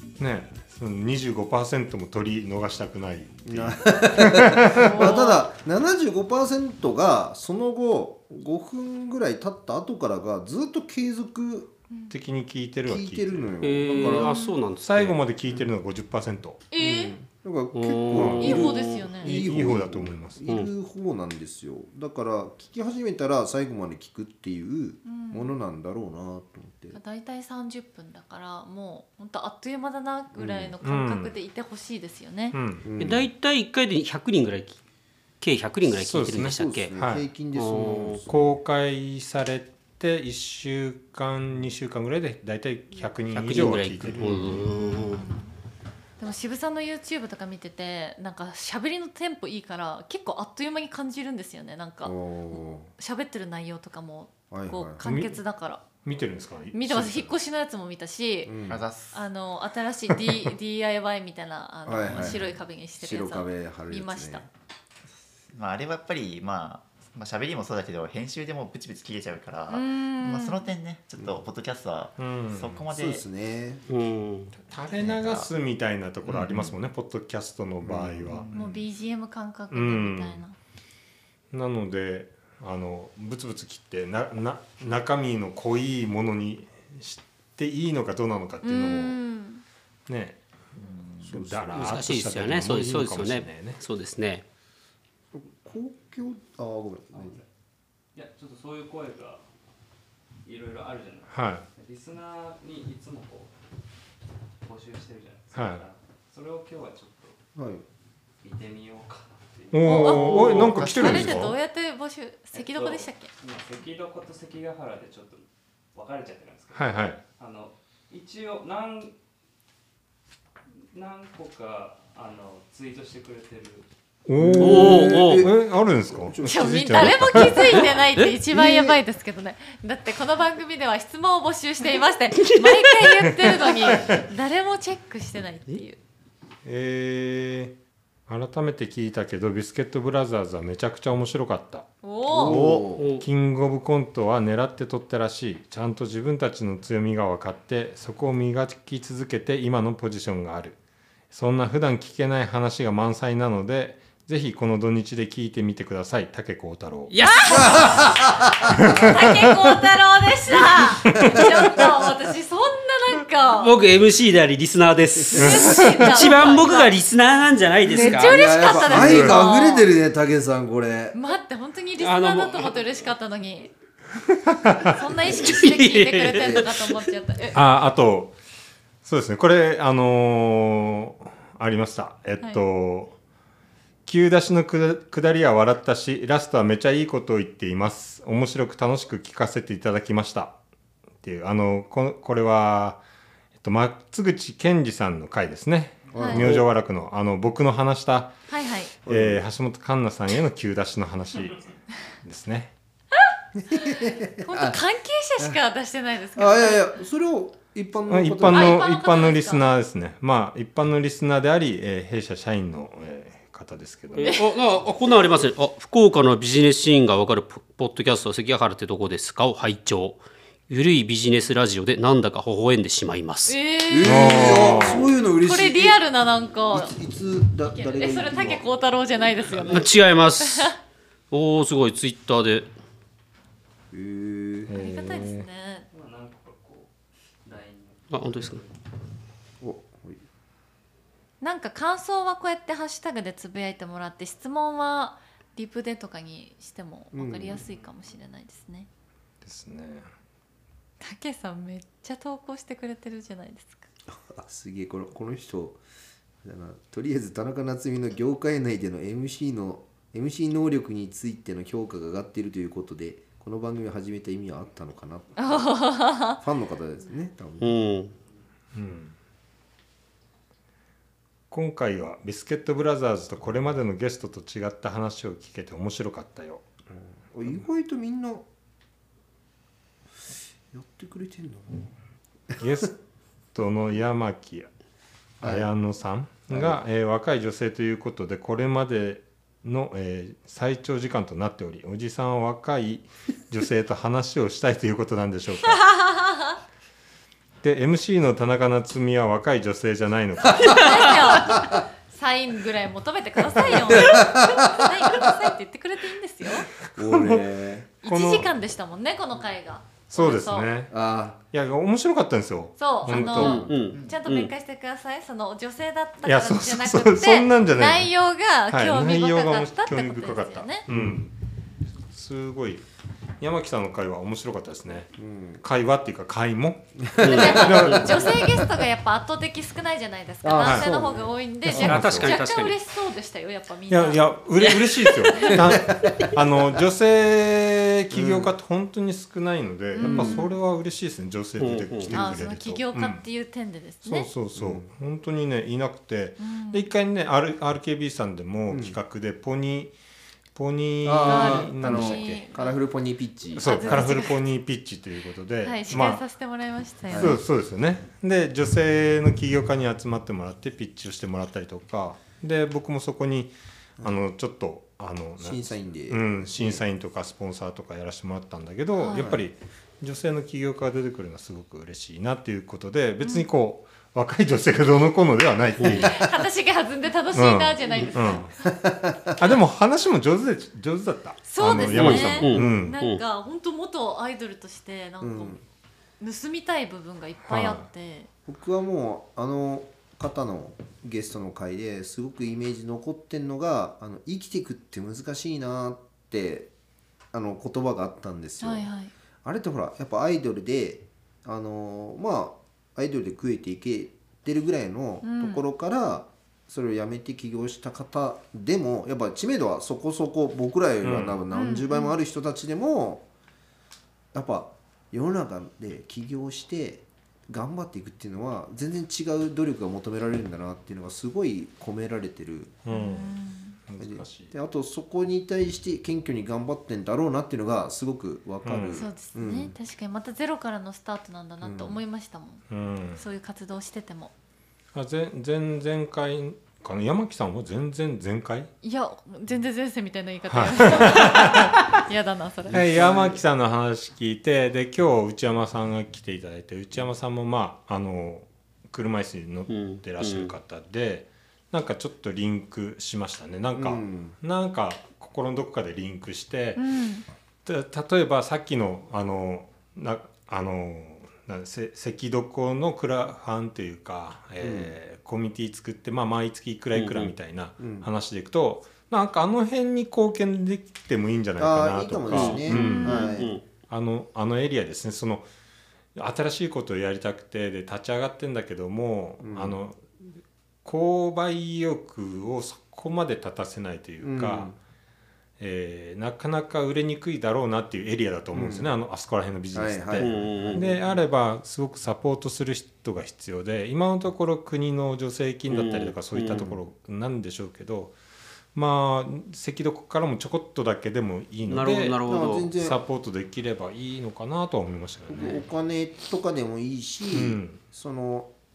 ねその25%も取り逃したくないなおーまあ、ただ75%がその後5分ぐらい経った後からがずっと継続的に聞いてるは聞いてるのよ、えー、あそうなんです、ね、最後まで聞いてるのが50%えーだから結う構んいい方ですよねいい方だと思いますいる方なんですよだから聞き始めたら最後まで聞くっていうものなんだろうなと思って、大体30分だからもう本当あっという間だなぐらいの感覚でいてほしいですよね、うんうんえ大体1回で100人ぐらいき計100人ぐらい聞いてるんでしたそうっでけすね、はい平均でその公開されて1週間2週間ぐらいで大体100 100人以人上ぐはら聞いいてくるでも渋さんの YouTube とか見ててなんか喋りのテンポいいから結構あっという間に感じるんですよねなんかお喋ってる内容とかもーはいこはう簡潔だから見てるんですか見てます引っし越しのやつも見たしい、うんあざっすあの新しい、D、DIY みたいなあの、はいはいはい白い壁にしてるや白つは壁貼るやつ、ね、見ましたまあ、あれはやっぱりまあ、まあ、喋りもそうだけど編集でもうブチブチ切れちゃうから、うーんまあ、その点ねちょっとポッドキャストはうんそこまで、そうですねうん垂れ流すみたいなところありますもんね、ポッドキャストの場合は、もう BGM 感覚でみたいな、なのであのブツブツ切ってなな中身の濃いものにしていいのかどうなのかってういーうのもんねだらー難っとしいしですたよねそうですそそううですですよよねねそうですね公共あーごめんいやちょっとそういう声がいろいろあるじゃないはリスナーにいつもこう募集してるじゃないですか、はいだからそれを今日はちょっとはい見てみようかなっていういおおおいなんか来てるあんれでっすてどうかやって募集赤どこでしたっけ、今関床と関ヶ原でちょっと分かれちゃってるんですけど、はいはいあの一応何何個かあのツイートしてくれてるおおおーえあるんですかちょっといやみ気づいてなかっ誰も気づいてないって一番やばいですけどね、だってこの番組では質問を募集していまして毎回言ってる のに誰もチェックしてないっていうえー、改めて聞いたけどビスケットブラザーズはめちゃくちゃ面白かったおおおおキングオブコントは狙って取ったらしいちゃんと自分たちの強みが分かってそこを磨き続けて今のポジションがあるそんな普段聞けない話が満載なのでぜひこの土日で聞いてみてください竹子太郎いや竹子太郎でした。ちょっと私そんななんか僕 MC でありリスナー です嬉しいな一番僕がリスナーなんじゃないですめかっちゃ嬉しかったですいよややっぱ愛が溢れてるね武さんこれ待って本当にリスナーだと思って嬉しかったのに。そんな意識して聞いてくれてるのかと思っちゃった。えああとそうですねこれあのーありましたえっと「急、出しのくだ下りは笑ったしラストはめちゃいいことを言っています面白く楽しく聞かせていただきました」っていうあのここれは、えっと、松口健二さんの回ですね「はい明星和楽の」あの僕の話した、はいはい。えー橋本環奈さんへの急出しの話ですね。本当関係者しか出してないですあけいど。やいやそれを一般あの一般あの一般の一方般のでリすかスナーですねまあ一般のリスナーであり、えー弊社社員の、えー方ですけどもえあああこんなんありますねあ福岡のビジネスシーンがわかるポポッドキャスト関ヶ原ってどこですかを拝聴ゆるいビジネスラジオでなんだか微笑んでしまいますええー、いーやそういうの嬉しいこれリアルななんか。いついつだ誰がえそれ竹子太郎じゃないですよね。違 いますおおすごいツイッターでありがたいですね。今何個かこう LINE のあ本当ですかおはいなんか感想はこうやってハッシュタグでつぶやいてもらって質問はリプでとかにしても分かりやすいかもしれないですね。ですねたけさんめっちゃ投稿してくれてるじゃないですか。あすげえこのこの人だなとりあえず田中夏実の業界内での MC の MC 能力についての評価が上がっているということでこの番組を始めた意味はあったのかなファンの方ですね多う分ん今回はビスケットブラザーズとこれまでのゲストと違った話を聞けて面白かったよ意外とみんなやってくれてんだなゲストの山木綾乃さんが、えー若い女性ということでこれまでの、えー最長時間となっておりおじさんは若い女性と話をしたいということなんでしょうか で MC の田中夏実は若い女性じ ゃないのかサインぐらい求めてください よ。サインくださいって言ってくれていいんですよ。俺この1時間でしたもんねこの回が。そうです。ね あいや面白かったんですよそうあ本当のう。んちゃんと弁解してください、その女性だったかいやらそうじそゃうなそうくてそんなんじゃない内容がはい興味内深容がか面った白って興味こと深でかすったよね。うんすごい山木さんの会は面白かったですねーうん会話っていうか会も女性ゲストがやっぱ圧倒的少ないじゃないですかあー男性の方が多いんで、そうね若あ確かに干確かに嬉しそうでしたよやっぱみんいなやいやうれ嬉しいですよ。 なあの女性起業家って本当に少ないので、うんやっぱそれは嬉しいですね。女性出てきてくれると。あーその起業家っていう点でですね、そうそうそう、本当にねいなくて、んで一回ね R RKB さんでも企画でポニー、ポニあーーなんでしたっポニけーカラフルポニーピッチそうあカラフルポニーピッチということで、はい司ま会あさせてもらいましたよ、そうそうですよねで女性の起業家に集まってもらってピッチをしてもらったりとかで僕もそこにあのちょっとあのな審査員で、うん、審査員とかスポンサーとかやらせてもらったんだけど、はいやっぱり女性の起業家が出てくるのはすごく嬉しいなっていうことで別にこう、若い女性がどうのこうのではないっていう、話が弾んで楽しいなじゃないですうか、ん、あでも話も上手で上手だったそうですねあの山木さんも、うんうんなんか本当元アイドルとしてなんか盗みたい部分がいっぱいあって、僕はもうあの方のゲストの回ですごくイメージ残ってんのがあの生きていくって難しいなってあの言葉があったんですよ。はいはいあれってほらやっぱアイドルであのまあアイドルで食えていけてるぐらいのところから、それをやめて起業した方でもやっぱ知名度はそこそこ僕らよりは多分何十倍もある人たちでも、やっぱ世の中で起業して頑張っていくっていうのは全然違う努力が求められるんだなっていうのがすごい込められてる難しいであとそこに対して謙虚に頑張ってんだろうなっていうのがすごくわかる、うんそうですね、確かにまたゼロからのスタートなんだなって思いましたもん、うんそういう活動しててもあ前前前回かな山木さんも全然前回いや全然前世みたいな言い方 嫌だなそれ、はい、山木さんの話聞いてで今日内山さんが来ていただいて内山さんもまああの車椅子に乗ってらっしゃる方で、なんかちょっとリンクしましたねなんか、うんなんか心のどこかでリンクしてう、んた例えばさっきのあのなあのなせ赤床のクラファンというか、えーコミュニティ作って、まあ、毎月いくらいくらみたいなうんうん話でいくと、なんかあの辺に貢献できてもいいんじゃないあかあいないかともかですね、うんはうい、んあのあのエリアですねその新しいことをやりたくてで立ち上がってんだけども、うんあの購買意欲をそこまで立たせないというか、うんえーなかなか売れにくいだろうなっていうエリアだと思うんですよね、あのあそこら辺のビジネスって。はいはいうんであればすごくサポートする人が必要で今のところ国の助成金だったりとうかんそういったところなんでしょうけど、まあ赤道からもちょこっとだけでもいいのなるほでどなるほあ全ど然サポートできればいいのかなとは思いましたけどね。お金とかでもいいし、うんその